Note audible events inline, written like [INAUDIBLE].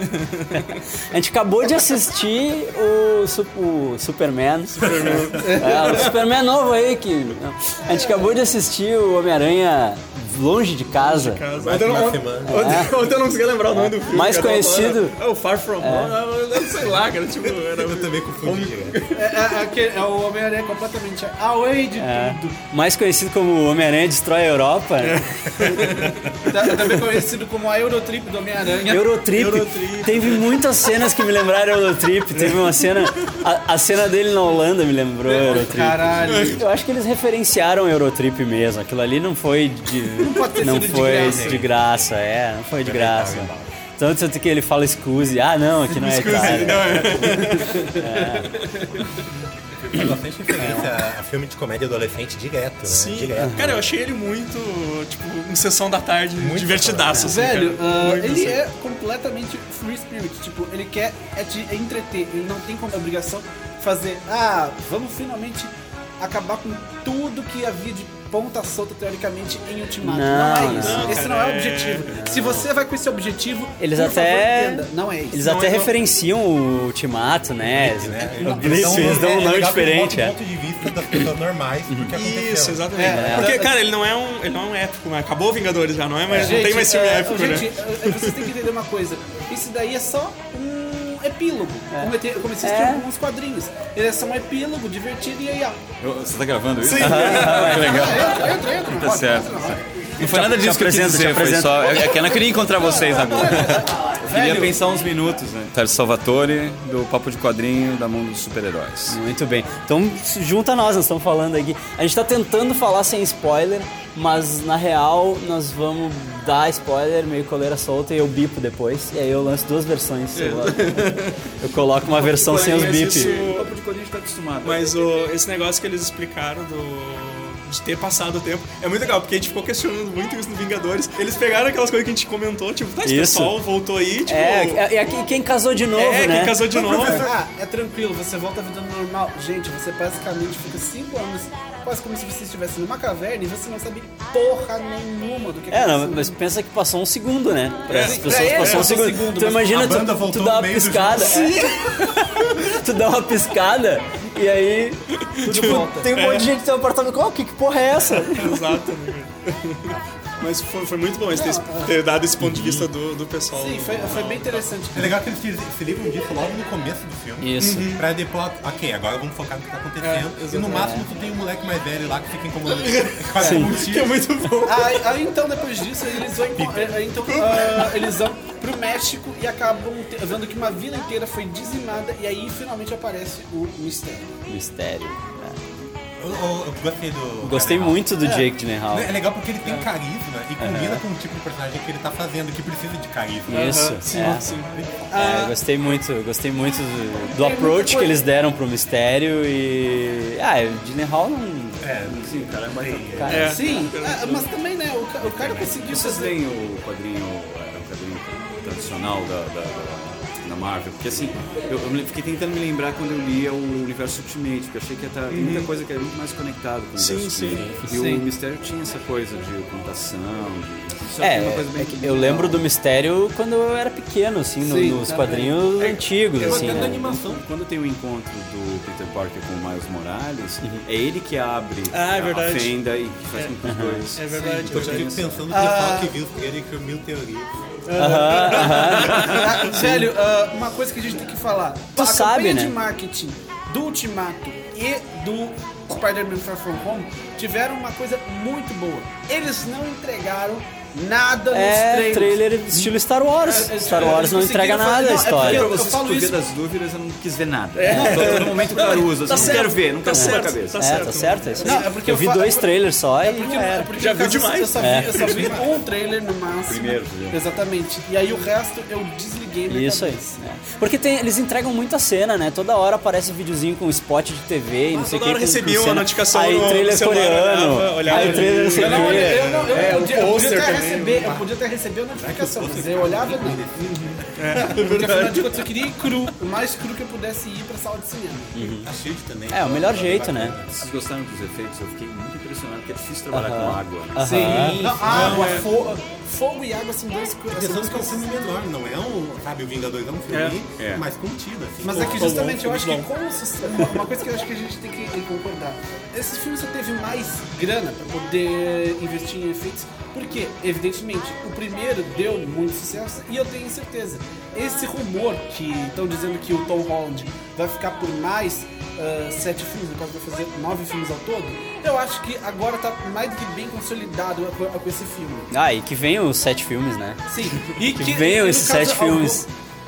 a gente acabou de assistir o, Su- o Superman. É, o Superman novo aí que. A gente acabou de assistir o Homem-Aranha longe de casa. Casa. Ontem eu, não, ontem, ontem eu não consegui lembrar o nome do filme. Mais cara. conhecido. É o Far From Home, eu não sei lá, cara, [LAUGHS] tipo, era... Eu também confundi. né? É, é, é que é o Homem-Aranha completamente away de tudo. Mais conhecido como Homem-Aranha Destrói a Europa. né? É. Tá- Também conhecido como a Eurotrip do Homem-Aranha. Eurotrip. Teve muitas cenas que me lembraram Eurotrip. Teve uma cena. A, a cena dele na Holanda me lembrou Eurotrip. Caralho. Eu acho que eles referenciaram Eurotrip mesmo. Aquilo ali não foi de. Não, pode ter sido de foi graça. de graça, é, não foi de graça. Tanto tanto que ele fala excuse, ah não, aqui não é Itália. Faz bastante referência a- a filme de comédia adolescente direto, né? Sim. Direto. Cara, eu achei ele muito, tipo, um sessão da tarde divertidaço, assim, Velho, cara. ah, Muito ele assim. é completamente free spirit. Tipo, ele quer é te entreter. Ele não tem como obrigação fazer, ah, vamos finalmente acabar com tudo que havia de ponta solta, teoricamente, em Ultimato. Não, Não, é isso. não, esse cara, não é o é- objetivo. Se você vai com esse objetivo, Eles por até- favor, entenda. Não é isso. Eles Não até é- referenciam o Ultimato, né? O Blitz, Então, eles dão É, um nome legal que ele diferente, bota é. o ponto de vista das pessoas normais, porque aconteceu. Isso, exatamente. É. Porque, cara, ele não é um, ele não é um épico, né? Acabou Vingadores já, não é? Mas não Gente, tem mais filme é, épico, né? gente, é, vocês têm que entender uma coisa. Isso daí é só um epílogo. Como, eu te- como existem É. alguns quadrinhos. Ele é só um epílogo divertido e aí, ó. Você tá gravando isso? Sim. que legal. Entra, entra, entra. não Tá pode, certo. entra, não. Não foi nada disso que eu quis apresenta, te dizer, foi apresenta. só... É é que eu não queria encontrar vocês agora. Eu queria pensar uns minutos, né? Tarso Salvatore, do Papo de Quadrinho, da mão dos super-heróis. Muito bem. Então, junta nós, nós estamos falando aqui. A gente está tentando falar sem spoiler, mas na real nós vamos dar spoiler, meio coleira solta e eu bipo depois. E aí eu lanço duas versões. sei lá. Eu [LAUGHS] coloco uma versão sem os Mas bips. isso- Papo de Quadrinho está tá acostumado. Mas o- esse negócio que eles explicaram do. de ter passado o tempo. É muito legal, porque a gente ficou questionando muito isso no Vingadores. Eles pegaram aquelas coisas que a gente comentou, tipo, tá, esse Isso. pessoal voltou aí, tipo. É, é, é quem- quem casou de novo, é, né? quem casou de novo. Professor, ah, é tranquilo, você volta à vida normal. Gente, você basicamente fica 5 anos quase como se você estivesse numa caverna e você não sabe porra nenhuma do que É, não, aconteceu. mas pensa que passou um segundo, né? Para as É, pessoas é, passou um passou segundo. um segundo, tu mas imagina, a tu- banda tu, voltou dá no uma meio do piscada. [LAUGHS] tu dá uma piscada e aí. É. tipo, Tem um monte de gente que tem um apartamento. Oh, que, que porra é essa? Exato. né? Mas foi, foi muito bom esse Ah. ter, ter dado esse ponto de vista do, do pessoal. Sim, foi, foi bem interessante. É legal que eles se- se livram disso logo no começo do filme. Isso. Pra depois, ok, agora vamos focar no que tá É, acontecendo. e no máximo tu tem um moleque mais velho lá que [LAUGHS] fica incomodando com a Que é muito bom. Aí, aí, então, depois disso, eles vão, enco- aí, então, ah, eles vão pro México e acabam te- vendo que uma vila inteira foi dizimada e aí finalmente aparece o mistério. Mistério. né? Eu, eu- eu gostei do. Gostei Gyllenhaal. muito do Jake Gyllenhaal. É legal porque ele tem carisma e combina com o tipo de personagem que ele tá fazendo, que precisa de carisma. Isso. Sim, é. sim. Ah. É, eu gostei muito, eu gostei muito do, do approach que eles deram pro mistério e. Ah, o Gyllenhaal não. É, Sim, cara, é mais... Cara, É. Sim, ah, mas também, né, o, ca- o cara conseguiu Vocês fazer... leem o quadrinho, é, o quadrinho tradicional da, da, da- da Marvel? Porque assim, eu, eu me- fiquei tentando me lembrar quando eu lia o Universo Ultimate, porque eu achei que ia tá, tem muita coisa que era muito mais conectado com o Uhum. Sim, Universo sim. Ultimate. E o Mistério tinha essa coisa de contação, de... Isso É, é uma coisa bem é que eu lembro do mistério quando eu era pequeno, assim, no- Sim, nos tá quadrinhos É, antigos, eu assim. até né? na animação, Então, quando tem o encontro do Peter Parker com o Miles Morales, é ele que abre Uhum. Ah, é a- a verdade. fenda e que faz com que os dois... É verdade, Eu fico pensando no Ah. pessoal que viu o trailer e criou mil teorias. Ah, velho, ah, uma coisa que a gente tem que falar. a sabe, campanha né? de marketing do Ultimato e do Spider-Man Far From Home tiveram uma coisa muito boa. Eles não entregaram nada nos É trailers. trailer estilo Star Wars. É, é, Star Wars eles não entrega conseguiram fazer- nada a não, é história. Pra eu- eu vocês falo que eu isso- ver das dúvidas, eu não quis ver nada. Todo momento Caruso, eu É. Tá assim, não certo, quero ver, não tá quero ver na certo, cabeça. tá é, tá certo? é isso aí. Não, é porque eu eu vi fa- dois é por- trailers só e. Porque, é, porque Já no caso, viu demais. Eu só vi, É. eu só vi um trailer no máximo. Primeiro, viu? Exatamente. E aí o resto eu desliguei minha Isso aí. cabeça. é. Porque tem- eles entregam muita cena, né? Toda hora aparece videozinho com spot de TV e não sei o Ah, toda que. hora com- com recebia uma cena. notificação Aí no trailer celular, né? Ah, coreano. olhava, olhava aí ali. trailer não sei Eu o não, quê. olhei- eu É, o não, eu, podia, eu podia pôster até também. né? receber, eu podia até receber a notificação, mas eu olhava não. Uhum. É, Porque afinal de contas eu queria ir cru, o mais cru que eu pudesse ir pra sala de cinema. A Shield também. É, o melhor jeito, né? Vocês gostaram dos efeitos? Eu fiquei muito impressionado, porque é difícil trabalhar com água. né? Sim. Não, água, é. fo- fogo e água são dois co- A são questão duas é que é um coisas. filme menor, não é um, sabe, o Vingadores é um filme É, é. mais contido, assim. Mas Pô, é que pô, justamente eu foi acho que muito como esse- uma, uma coisa que eu acho que a gente tem que concordar. Esse filme só teve mais grana pra poder investir em efeitos, porque, evidentemente, o primeiro deu muito sucesso e eu tenho certeza. Esse rumor que estão dizendo que o Tom Holland vai ficar por mais ah, sete filmes, no caso vai fazer nove filmes ao todo, eu acho que agora tá mais do que bem consolidado com, com esse filme. Ah, e que vem os sete filmes, né? Sim, e Que venham no esses caso, sete algum- filmes.